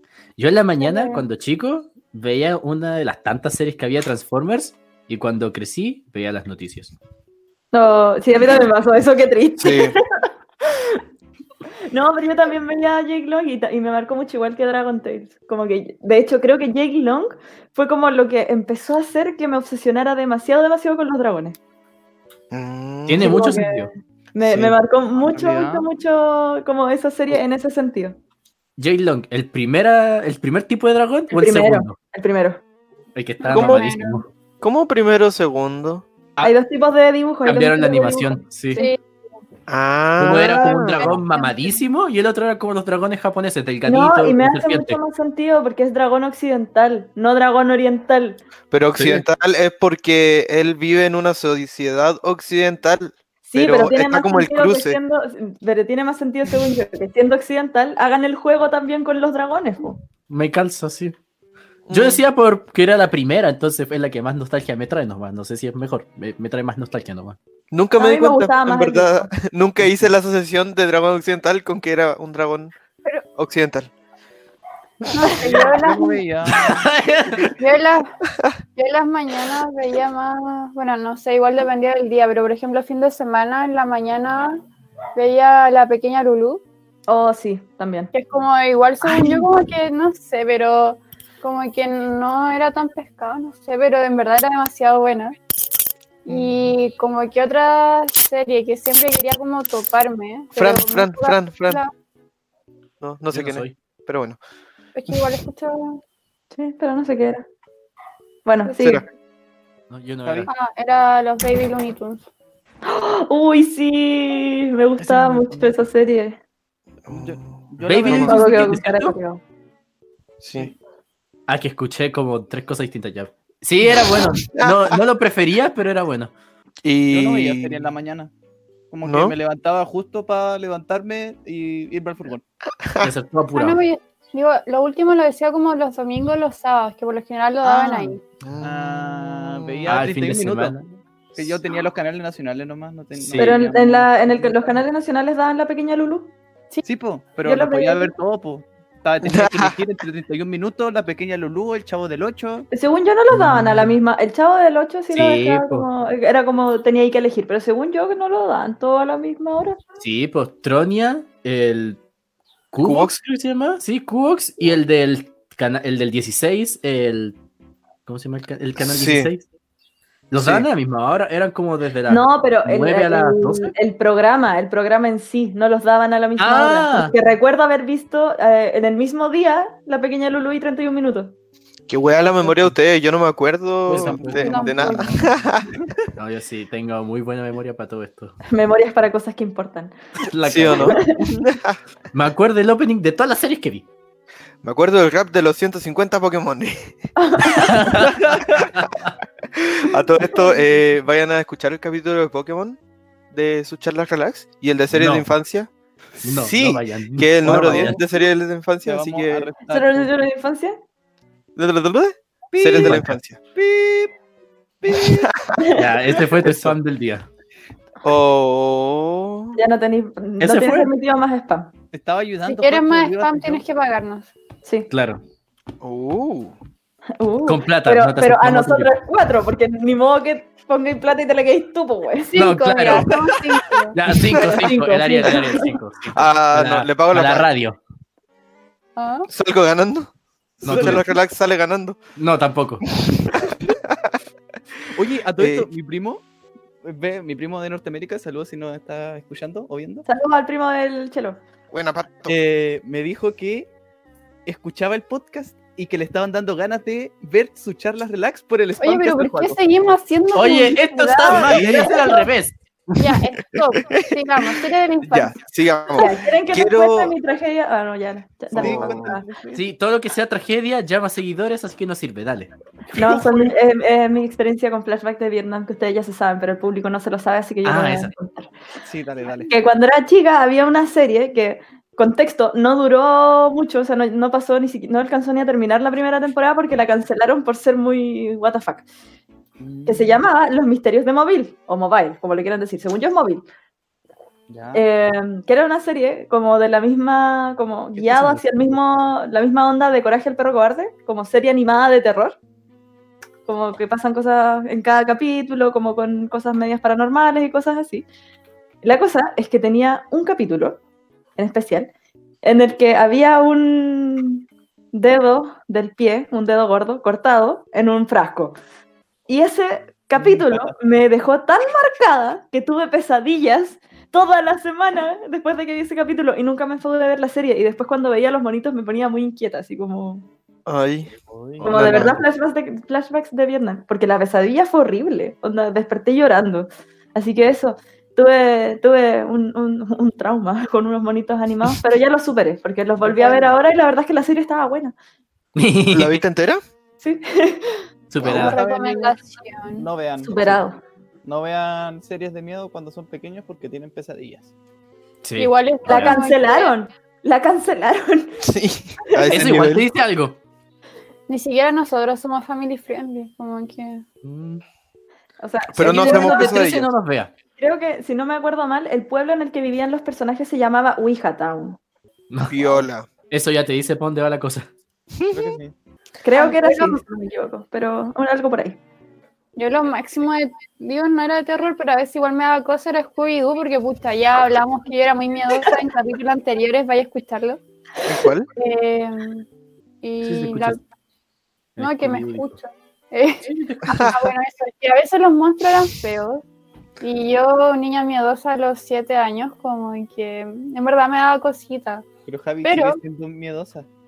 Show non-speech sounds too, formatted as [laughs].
Yo en la mañana, cuando chico, veía una de las tantas series que había Transformers y cuando crecí, veía las noticias. No, sí, a mí también me pasó eso, qué triste. Sí, No, pero yo también veía a Jake Long y, ta- y me marcó mucho igual que Dragon Tales. Como que, de hecho, creo que Jake Long fue como lo que empezó a hacer que me obsesionara demasiado, demasiado con los dragones. Mm. Tiene Sí, mucho como que- sentido. Me, Sí. me marcó mucho, realidad. mucho, mucho como esa serie en ese sentido. Jay Long, ¿el, primera, ¿el primer tipo de dragón El o el primero. segundo? El primero. El que está ¿Cómo? mamadísimo. ¿Cómo primero o segundo? Ah. Hay dos tipos de dibujos. hay dos Cambiaron la tipos de animación, sí. Sí. Ah. Uno era como un dragón mamadísimo y el otro era como los dragones japoneses, del dibujos. gatito, No, y me con hace serpiente. mucho más sentido porque es dragón occidental, no dragón oriental. Pero occidental es porque él vive en una sociedad occidental. Sí, Pero pero, tiene está más como el sentido que cruce. siendo- pero tiene más sentido, según yo, que siendo occidental, hagan el juego también con los dragones. po. Me calza, sí. Yo Mm. decía porque era la primera, entonces es la que más nostalgia me trae nomás. No sé si es mejor, me, me trae más nostalgia nomás. Nunca A me di mí me cuenta, gustaba en más el verdad, [laughs] nunca hice la asociación de dragón occidental con que era un dragón Pero- occidental. No sé, yo en las- Yo [laughs] veía- Yo en, las, yo en las mañanas veía más, bueno, no sé, igual dependía del día, pero por ejemplo, fin de semana, en la mañana veía a la pequeña Lulu, Oh, sí, también. que es como igual, según yo, como que no sé, pero como que no era tan pescado, no sé, pero en verdad era demasiado buena. Mm. Y como que otra serie que siempre quería como toparme. ¿eh? pero Fran, Fran, nunca- Fran, Fran. la- No, no sé Yo quién soy. es, pero bueno. Es que igual escucho. Sí, pero no sé qué era. Bueno, sí. Será. No, yo no Javi. era. Ah, era los Baby Looney Tunes. Ah, Uy, sí, me gustaba Ese no me mucho esa serie. Yo- yo Baby la veía- Looney Tengo que ¿es cierto? buscar eso, creo. Sí. Ah, que escuché como tres cosas distintas ya. Sí, era [laughs] bueno. No, no lo prefería, pero era bueno. Y Yo no veía serie en la mañana. Como que ¿No? me levantaba justo para levantarme y irme al furgón. Me Ah, acertó no, apurado. oye, digo, lo último lo decía como los domingos, los sábados, que por lo general lo daban Ah. ahí. Ah, Mm. veía- Ah, el fin de 31 minutos. semana. Que yo tenía los canales nacionales nomás. No ten- no Sí. Pero en, veía en la, en el, mucho. que los canales nacionales daban la pequeña Lulu. Sí, po, Yo pero lo lo podía veía. ver todo, po. Estaba tenía [laughs] que elegir entre 31 minutos, la pequeña Lulú, el chavo del 8. Según yo no los daban a la misma. El chavo del 8 sí, lo Mm. Sí, po. dejaba como, era como tenía ahí que elegir, pero según yo no lo daban todo a la misma hora. Sí, pues Tronia, el Cubox, Cubox. creo que se llama. Sí, Cubox. Y el del, cana- el del 16, el. ¿Cómo se llama el, ca- el canal Sí. 16? Los Sí. daban a la misma hora, eran como desde la. No, pero el, ¿Nueve a las el- 12? el programa, el programa en sí, no los daban a la misma Ah. hora. Que recuerdo haber visto eh, en el mismo día la pequeña Lulu y 31 minutos. [laughs] Qué wea la memoria de ustedes, yo no me acuerdo Pues tampoco. de, de nada. No, yo sí, tengo muy buena memoria para todo esto. Memorias para cosas que importan. La [laughs] ¿Sí o no? cagó. Me acuerdo del opening de todas las series que vi. Me acuerdo del rap de los 150 Pokémon. [laughs] a todo esto, eh, vayan a escuchar el capítulo de Pokémon de sus charlas relax y el de series No. de infancia. No, sí, no vayan. que es el No número vayan. 10 de series de la infancia, Te así vamos a que... arrestar, ¿Solo po. los de la infancia? Series de la Pip. infancia. Pip, pip. Ya, este fue el spam del día. Oh. Ya no tenéis no Ese tenéis fue. permitido más spam. Te estaba ayudando. Si quieres Jorge, más ayúdate, spam, yo- tienes que pagarnos. Sí. Claro. Uh. Uh, Con plata, Pero, no te pero a aceptamos nosotros cuatro, porque ni modo que pongáis plata y te la quedéis tú, pues, güey. No, Cinco, mira, claro. somos [laughs] cinco. Ya, 5, [laughs] 5, Cinco, Ah, el área, el cinco. área, 5. Ah, no, le pago la la plata. radio. Ah, ¿Salgo ganando? No, tú- Charlas relax sale ganando. No, tampoco. Oye, a todo Eh. esto, mi primo, ve, mi primo de Norteamérica, saludos si nos está escuchando o viendo. Saludos al primo del Chelo. Buena pato. Eh, me dijo que escuchaba el podcast y que le estaban dando ganas de ver sus charlas relax por el spam Oye, que pero hace el ¿por qué Joaco. seguimos haciendo Oye, publicidad? esto está mal, debería ser al revés. Ya, stop. Sigamos, serie de la Ya, infancia. sigamos. Ya, ¿Quieren que Quiero- les cuente mi tragedia? Ah, no, ya. ya, ya Sí, no, cuéntame. [laughs] Sí, todo lo que sea tragedia llama a seguidores, así que no sirve, [laughs] dale. [laughs] No, son, eh, eh, mi experiencia con flashback de Vietnam, que ustedes ya se saben, pero el público no se lo sabe, así que yo Ah, lo voy a esa. contar. Sí, dale, dale. Que cuando era chica había una serie que, contexto, no duró mucho, o sea, no, no pasó ni siquiera, no alcanzó ni a terminar la primera temporada porque la cancelaron por ser muy what the fuck, que Mm, se llamaba Los Misterios de Móvil, o Mobile, como le quieran decir, según yo es Móvil, Ya. eh, que era una serie como de la misma, como ¿Qué guiado estás hacia el mismo, la misma onda de Coraje el Perro Cobarde, como serie animada de terror, como que pasan cosas en cada capítulo, como con cosas medias paranormales y cosas así. La cosa es que tenía un capítulo en especial, en el que había un dedo del pie, un dedo gordo, cortado en un frasco. Y ese capítulo me dejó tan marcada que tuve pesadillas toda la semana después de que vi ese capítulo y nunca me fue de ver la serie. Y después cuando veía los monitos me ponía muy inquieta, así como... Ay, Como Hola, de verdad Nat. flashbacks de, flashbacks de Vietnam, porque la pesadilla fue horrible, onda, desperté llorando. Así que eso, tuve, tuve un, un- un trauma [laughs] con unos monitos animados, pero ya lo superé, porque los volví a ver ahora y la verdad es que la serie estaba buena. ¿la viste entera? Sí, Superado. Ahora- recomendación. No vean. superado. No vean series de miedo cuando son pequeños porque tienen pesadillas. Sí. Igual está La Claro. como que cancelaron, la cancelaron. [laughs] Sí. a ese Eso igual nivel. te dice algo. Ni siquiera nosotros somos family friendly, como que Mm. O sea, Pero sí, no de hacemos verdad, De pesadillas. 13 no nos vea. Creo que, si no me acuerdo mal, el pueblo en el que vivían los personajes se llamaba Ouija Town. Viola. Eso ya te dice para dónde va la cosa. Creo que sí. Creo que era así, Tampoco- si no me equivoco, pero un- algo por ahí. yo lo máximo de Dios no era de terror, pero a veces igual me daba cosa era Scooby-Doo, porque puta, ya hablamos que yo era muy miedosa en capítulos anteriores, vaya a escucharlo. ¿En cuál? Eh, Sí, se y escucha. la- no, que me escucho. [laughs] Eh, escucho. ah, bueno, eso, que a veces los monstruos eran feos. Y yo, niña miedosa a los siete años, como que en verdad me daba cosita. Pero Javi Pero- sigue siendo miedosa.